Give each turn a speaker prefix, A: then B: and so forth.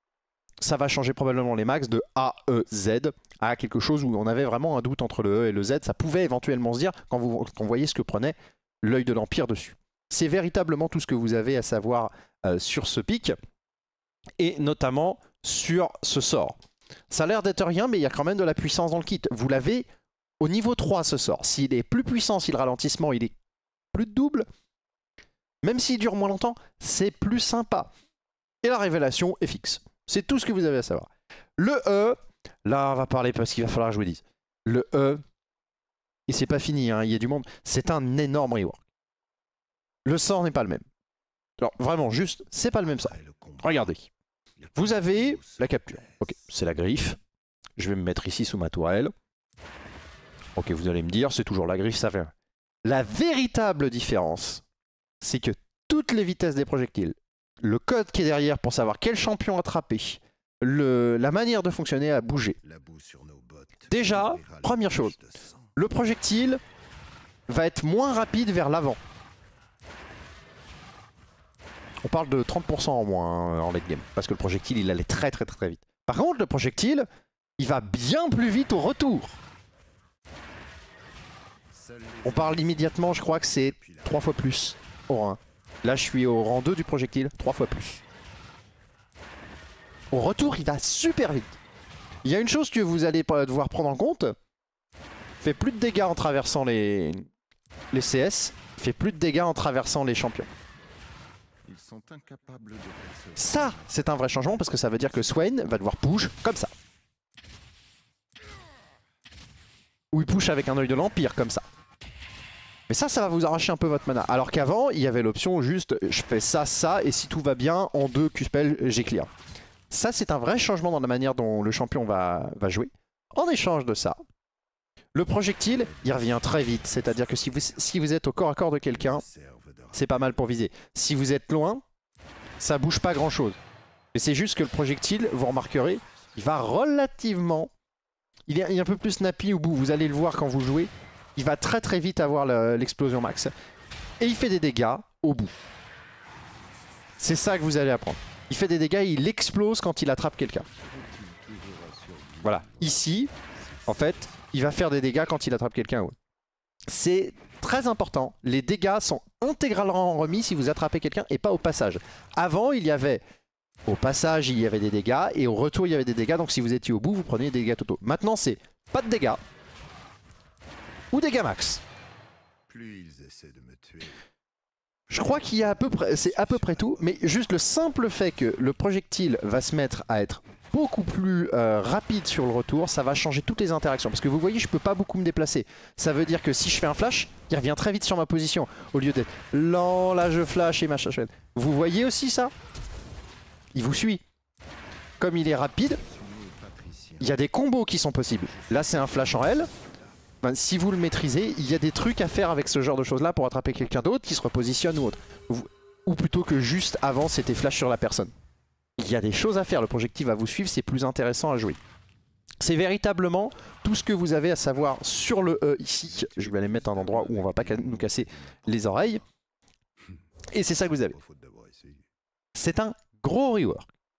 A: ça va changer probablement les max de A, E, Z à quelque chose où on avait vraiment un doute entre le E et le Z. Ça pouvait éventuellement se dire quand vous, quand vous voyez ce que prenait l'œil de l'Empire dessus. C'est véritablement tout ce que vous avez à savoir euh, sur ce pic, et notamment sur ce sort. Ça a l'air d'être rien, mais il y a quand même de la puissance dans le kit. Vous l'avez au niveau 3 ce sort. S'il est plus puissant, si le ralentissement il est plus de double, même s'il dure moins longtemps, c'est plus sympa. Et la révélation est fixe. C'est tout ce que vous avez à savoir. Le E, là on va parler parce qu'il va falloir que je vous dise. Le E, et c'est pas fini, hein, il y a du monde, c'est un énorme rework. Le sort n'est pas le même. Alors vraiment, juste, c'est pas le même sort. Regardez. Vous avez la capture. Ok, c'est la griffe. Je vais me mettre ici sous ma tourelle. Ok, vous allez me dire, c'est toujours la griffe, ça fait. La véritable différence, c'est que toutes les vitesses des projectiles, le code qui est derrière pour savoir quel champion attraper, le, la manière de fonctionner a bougé. Déjà, première chose, le projectile va être moins rapide vers l'avant. On parle de 30% en moins hein, en late game, parce que le projectile il allait très très très très vite. Par contre, le projectile, il va bien plus vite au retour. On parle immédiatement, je crois que c'est 3 fois plus au rang 1. Là, je suis au rang 2 du projectile, 3 fois plus. Au retour, il va super vite. Il y a une chose que vous allez devoir prendre en compte. Fait plus de dégâts en traversant les, les CS. Fait plus de dégâts en traversant les champions.
B: Ils sont incapables de percevoir.
A: Ça, c'est un vrai changement parce que ça veut dire que Swain va devoir push comme ça. Ou il push avec un œil de l'Empire comme ça. Mais ça, ça va vous arracher un peu votre mana. Alors qu'avant, il y avait l'option juste je fais ça, ça, et si tout va bien, en deux Q-spell, j'ai. Ça, c'est un vrai changement dans la manière dont le champion va, jouer. En échange de ça, le projectile, il revient très vite. C'est-à-dire que si vous, si vous êtes au corps à corps de quelqu'un, c'est pas mal pour viser. Si vous êtes loin, ça bouge pas grand chose. Mais c'est juste que le projectile, vous remarquerez, il va relativement... Il est un peu plus snappy au bout, vous allez le voir quand vous jouez. Il va très très vite avoir le- l'explosion max. Et il fait des dégâts au bout. C'est ça que vous allez apprendre. Il fait des dégâts il explose quand il attrape quelqu'un. Voilà. Ici, en fait, il va faire des dégâts quand il attrape quelqu'un. C'est très important. Les dégâts sont intégralement remis si vous attrapez quelqu'un et pas au passage. Avant, il y avait au passage, il y avait des dégâts et au retour, il y avait des dégâts. Donc si vous étiez au bout, vous preniez des dégâts totaux. Maintenant, c'est pas de dégâts ou dégâts max.
B: Plus ils essaient de me tuer,
A: Je crois qu'il y a à peu près, c'est à peu près tout, mais juste le simple fait que le projectile va se mettre à être beaucoup plus euh, rapide sur le retour, ça va changer toutes les interactions. Parce que vous voyez, je peux pas beaucoup me déplacer. Ça veut dire que si je fais un flash, il revient très vite sur ma position. Au lieu d'être lent, là je flash et machin. Vous voyez aussi ça? Il vous suit. Comme il est rapide, il y a des combos qui sont possibles. Là, c'est un flash en L. Ben, si vous le maîtrisez, il y a des trucs à faire avec ce genre de choses-là pour attraper quelqu'un d'autre qui se repositionne ou autre. Ou, plutôt que juste avant, c'était flash sur la personne. Il y a des choses à faire. Le projectile va vous suivre, c'est plus intéressant à jouer. C'est véritablement tout ce que vous avez à savoir sur le E ici. Je vais aller mettre un endroit où on va pas nous casser les oreilles. Et c'est ça que vous avez. C'est un gros rework.